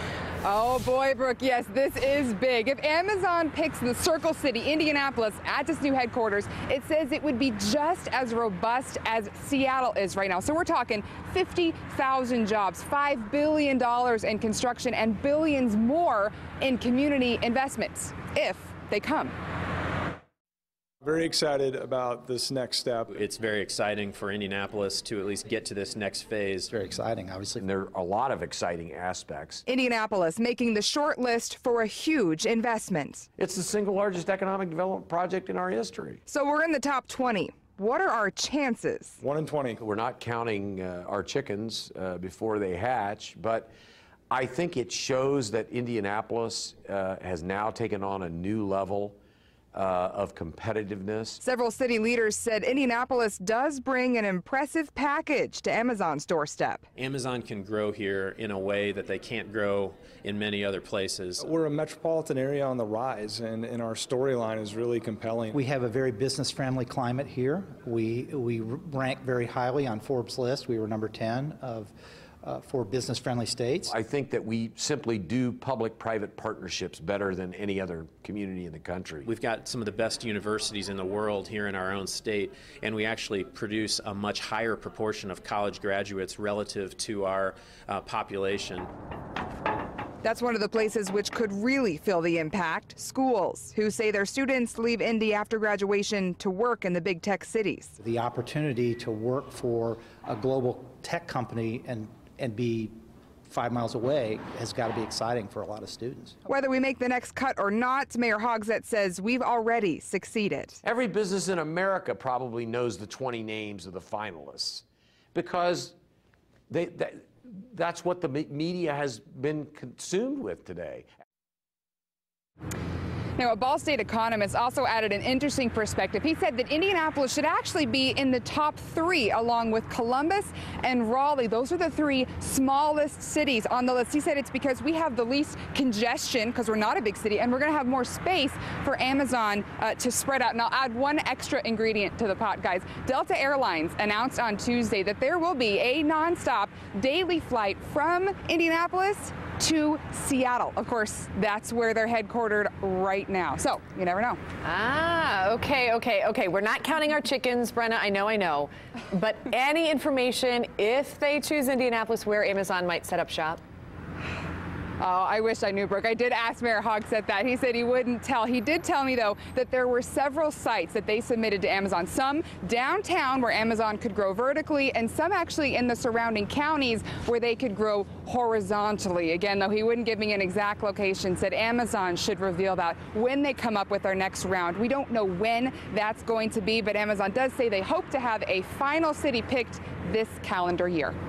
Oh boy, Brooke, yes, this is big. If Amazon picks the Circle City, Indianapolis, at its new headquarters, it says it would be just as robust as Seattle is right now. So we're talking 50,000 jobs, $5 billion in construction, and billions more in community investments, if they come. Very excited about this next step. It's very exciting for Indianapolis to at least get to this next phase. Very exciting, obviously. And there are a lot of exciting aspects. Indianapolis making the short list for a huge investment. It's the single largest economic development project in our history. So we're in the top 20. What are our chances? One in 20. We're not counting uh, our chickens uh, before they hatch, but I think it shows that Indianapolis uh, has now taken on a new level uh, of competitiveness. Several city leaders said Indianapolis does bring an impressive package to Amazon's doorstep. Amazon can grow here in a way that they can't grow in many other places. We're a metropolitan area on the rise, and, and our storyline is really compelling. We have a very business friendly climate here. We, we rank very highly on Forbes' list. We were number 10 of uh, for business friendly states. I think that we simply do public private partnerships better than any other community in the country. We've got some of the best universities in the world here in our own state, and we actually produce a much higher proportion of college graduates relative to our uh, population. That's one of the places which could really feel the impact. Schools, who say their students leave Indy after graduation to work in the big tech cities. The opportunity to work for a global tech company and and be five miles away has got to be exciting for a lot of students. Whether we make the next cut or not, Mayor Hogsett says we've already succeeded. Every business in America probably knows the 20 names of the finalists because they, that, that's what the media has been consumed with today. Now, a Ball State economist also added an interesting perspective. He said that Indianapolis should actually be in the top three, along with Columbus and Raleigh. Those are the three smallest cities on the list. He said it's because we have the least congestion, because we're not a big city, and we're going to have more space for Amazon uh, to spread out. And I'll add one extra ingredient to the pot, guys. Delta Airlines announced on Tuesday that there will be a nonstop daily flight from Indianapolis to Seattle. Of course, that's where they're headquartered right now. So you never know. Ah, okay, okay, okay. We're not counting our chickens, Brenna. I know, I know. But any information if they choose Indianapolis where Amazon might set up shop? Oh, I wish I knew, Brooke. I did ask Mayor Hogsett that. He said he wouldn't tell. He did tell me, though, that there were several sites that they submitted to Amazon. Some downtown where Amazon could grow vertically, and some actually in the surrounding counties where they could grow horizontally. Again, though, he wouldn't give me an exact location. Said Amazon should reveal that when they come up with their next round. We don't know when that's going to be, but Amazon does say they hope to have a final city picked this calendar year.